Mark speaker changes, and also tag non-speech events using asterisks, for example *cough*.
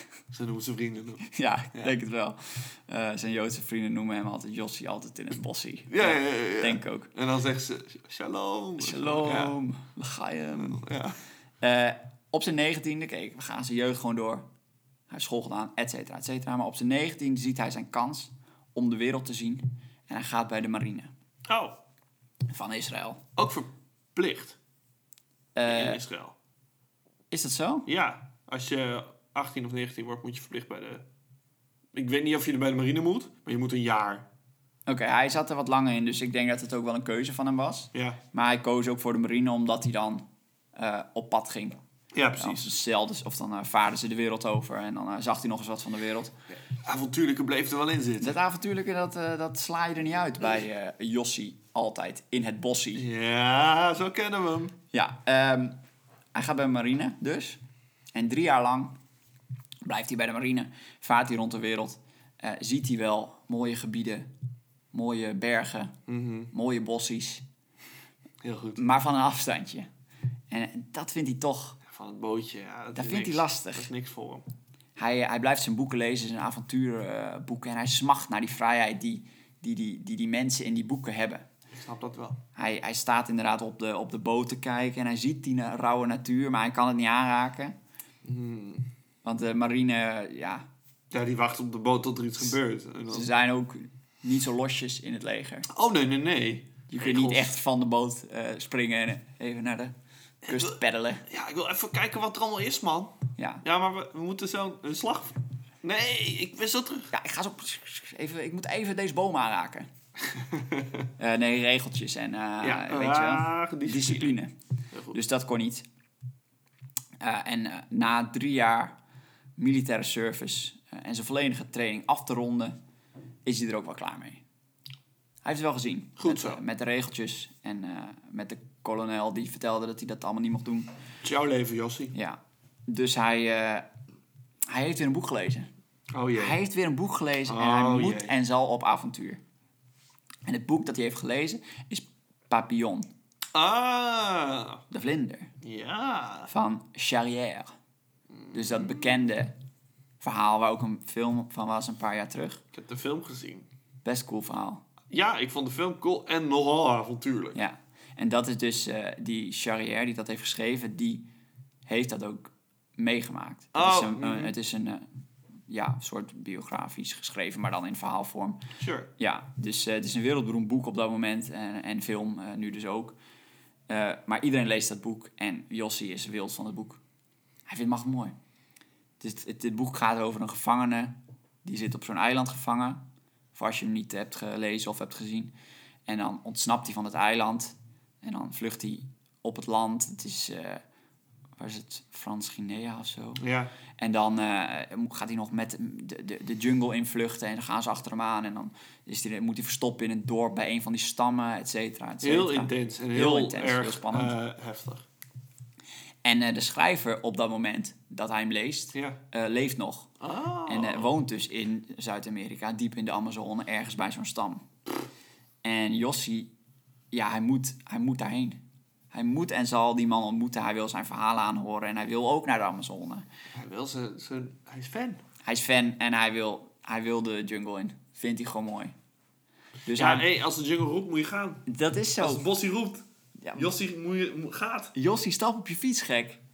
Speaker 1: Ze noemen ze vrienden. nog.
Speaker 2: ja, ik denk het wel. Eh, zijn Joodse vrienden noemen hem altijd Jossie, altijd in het bossie.
Speaker 1: Ja, ja, ja. ja.
Speaker 2: Denk ook.
Speaker 1: En dan zegt ze, shalom. Ja.
Speaker 2: Shalom, L'chaim.
Speaker 1: ja.
Speaker 2: Eh, op zijn negentiende, kijk, we gaan zijn jeugd gewoon door. Hij heeft school gedaan, et cetera, et cetera. Maar op zijn negentiende ziet hij zijn kans om de wereld te zien. En hij gaat bij de marine
Speaker 1: Oh,
Speaker 2: van Israël.
Speaker 1: ook verplicht
Speaker 2: Eh,
Speaker 1: in Israël.
Speaker 2: Is dat zo?
Speaker 1: Ja, als je 18 of 19 wordt, moet je verplicht bij de... Ik weet niet of je er bij de marine moet, maar je moet een jaar.
Speaker 2: Oké, hij zat er wat langer in, dus ik denk dat het ook wel een keuze van hem was.
Speaker 1: Ja,
Speaker 2: Maar hij koos ook voor de marine omdat hij dan eh, op pad ging.
Speaker 1: ja
Speaker 2: Ja, Of,
Speaker 1: precies.
Speaker 2: ze zeilden- of dan eh, vaarden ze de wereld over en dan eh, zag hij nog eens wat van de wereld.
Speaker 1: Avontuurlijke bleef er wel in zitten.
Speaker 2: Dat avontuurlijke, dat, eh, dat sla je er niet uit bij eh Jossi. Altijd in het bossie.
Speaker 1: Ja, zo kennen we hem.
Speaker 2: Ja, ehm, hij gaat bij de marine dus. En drie jaar lang blijft hij bij de marine. Vaart hij rond de wereld. Eh, ziet hij wel mooie gebieden, mooie bergen, mooie bossies.
Speaker 1: Heel goed.
Speaker 2: Maar van een afstandje. En dat vindt hij toch.
Speaker 1: Van het bootje, ja. Dat,
Speaker 2: Dat
Speaker 1: is
Speaker 2: vindt hij
Speaker 1: niks.
Speaker 2: lastig.
Speaker 1: Dat is niks voor hem.
Speaker 2: Hij, hij blijft zijn boeken lezen, zijn avonturenboeken. En hij smacht naar die vrijheid die die, die, die die mensen in die boeken hebben.
Speaker 1: Ik snap dat wel.
Speaker 2: Hij, hij staat inderdaad op de, op de boot te kijken en hij ziet die na- rauwe natuur, maar hij kan het niet aanraken.
Speaker 1: Hmm.
Speaker 2: Want de marine, ja,
Speaker 1: Ja, die wacht op de boot tot er iets gebeurt. En
Speaker 2: ze
Speaker 1: dan...
Speaker 2: zijn ook niet zo losjes in het leger.
Speaker 1: Oh, nee, nee, nee.
Speaker 2: Je kunt niet echt van de boot eh, springen en even naar de kust peddelen.
Speaker 1: Ja, ik wil even kijken wat er allemaal is, man.
Speaker 2: Ja.
Speaker 1: Ja, maar we, we moeten zo een slag... Nee, ik ben zo terug.
Speaker 2: ja, ik ga zo even, ik moet even deze boom
Speaker 1: *laughs*
Speaker 2: aanraken. Eh, nee, regeltjes en eh,
Speaker 1: Ja,
Speaker 2: weet je wel.
Speaker 1: ah, gedisciplineerd.
Speaker 2: discipline.
Speaker 1: Heel goed.
Speaker 2: Dus dat kon niet. Eh, en eh, na drie jaar militaire service eh, en zijn volledige training af te ronden, is hij er ook wel klaar mee. Hij heeft het wel gezien.
Speaker 1: Goed
Speaker 2: met,
Speaker 1: zo.
Speaker 2: eh, met de regeltjes en eh, met de kolonel, die vertelde dat hij dat allemaal niet mocht doen.
Speaker 1: Het is jouw leven, Jossie.
Speaker 2: Ja. Dus hij, eh, hij heeft weer een boek gelezen.
Speaker 1: Oh jee.
Speaker 2: Hij heeft weer een boek gelezen en
Speaker 1: Oh,
Speaker 2: hij moet
Speaker 1: jee.
Speaker 2: en zal op avontuur. En het boek dat hij heeft gelezen is Papillon,
Speaker 1: Ah,
Speaker 2: de vlinder,
Speaker 1: ja.
Speaker 2: van Charrière. Dus dat bekende verhaal waar ook een film van was een paar jaar terug.
Speaker 1: Ik heb de film gezien.
Speaker 2: Best cool verhaal.
Speaker 1: Ja, ik vond de film cool en nogal avontuurlijk.
Speaker 2: Ja. En dat is dus eh, die Charrière die dat heeft geschreven, die heeft dat ook meegemaakt.
Speaker 1: Oh,
Speaker 2: het is een,
Speaker 1: mhm.
Speaker 2: een- het is een eh, ja, soort biografisch geschreven, maar dan in verhaalvorm.
Speaker 1: Sure.
Speaker 2: Ja, dus eh, het is een wereldberoemd boek op dat moment en, en film eh, nu dus ook. Eh, maar iedereen leest dat boek en Jossi is wild van het boek. Hij vindt het mooi. Dus het, het, dit boek gaat over een gevangene die zit op zo'n eiland gevangen. Voor als je hem niet hebt gelezen of hebt gezien. En dan ontsnapt hij van het eiland en dan vlucht hij op het land. Het is, eh waar is het, Frans-Guinea of zo?
Speaker 1: Ja.
Speaker 2: En dan eh, mo- gaat hij nog met de, de, de jungle in vluchten en dan gaan ze achter hem aan. En dan is die, moet hij verstoppen in een dorp bij een van die stammen, et cetera. et
Speaker 1: Heel
Speaker 2: cetera.
Speaker 1: intens en heel,
Speaker 2: Heel intens,
Speaker 1: erg
Speaker 2: heel spannend.
Speaker 1: eh, heftig.
Speaker 2: En eh, de schrijver op dat moment dat hij hem leest,
Speaker 1: Ja.
Speaker 2: eh, leeft nog.
Speaker 1: Ah.
Speaker 2: En eh, woont dus in Zuid-Amerika, diep in de Amazone, ergens bij zo'n stam. En Jossi, ja, hij moet, hij moet daarheen. Hij moet en zal die man ontmoeten. Hij wil zijn verhalen aanhoren en hij wil ook naar de Amazone.
Speaker 1: Hij, wil zijn, zijn, hij is fan.
Speaker 2: Hij is fan en hij wil, hij wil de jungle in. Vindt hij gewoon mooi. Dus
Speaker 1: ja,
Speaker 2: hij,
Speaker 1: hey, als de jungle roept, moet je gaan.
Speaker 2: dat is
Speaker 1: Als
Speaker 2: zo.
Speaker 1: de bossie roept,
Speaker 2: Ja,
Speaker 1: Jossie moet je, moet- gaat.
Speaker 2: Jossie, stap op je fiets, *laughs* gek.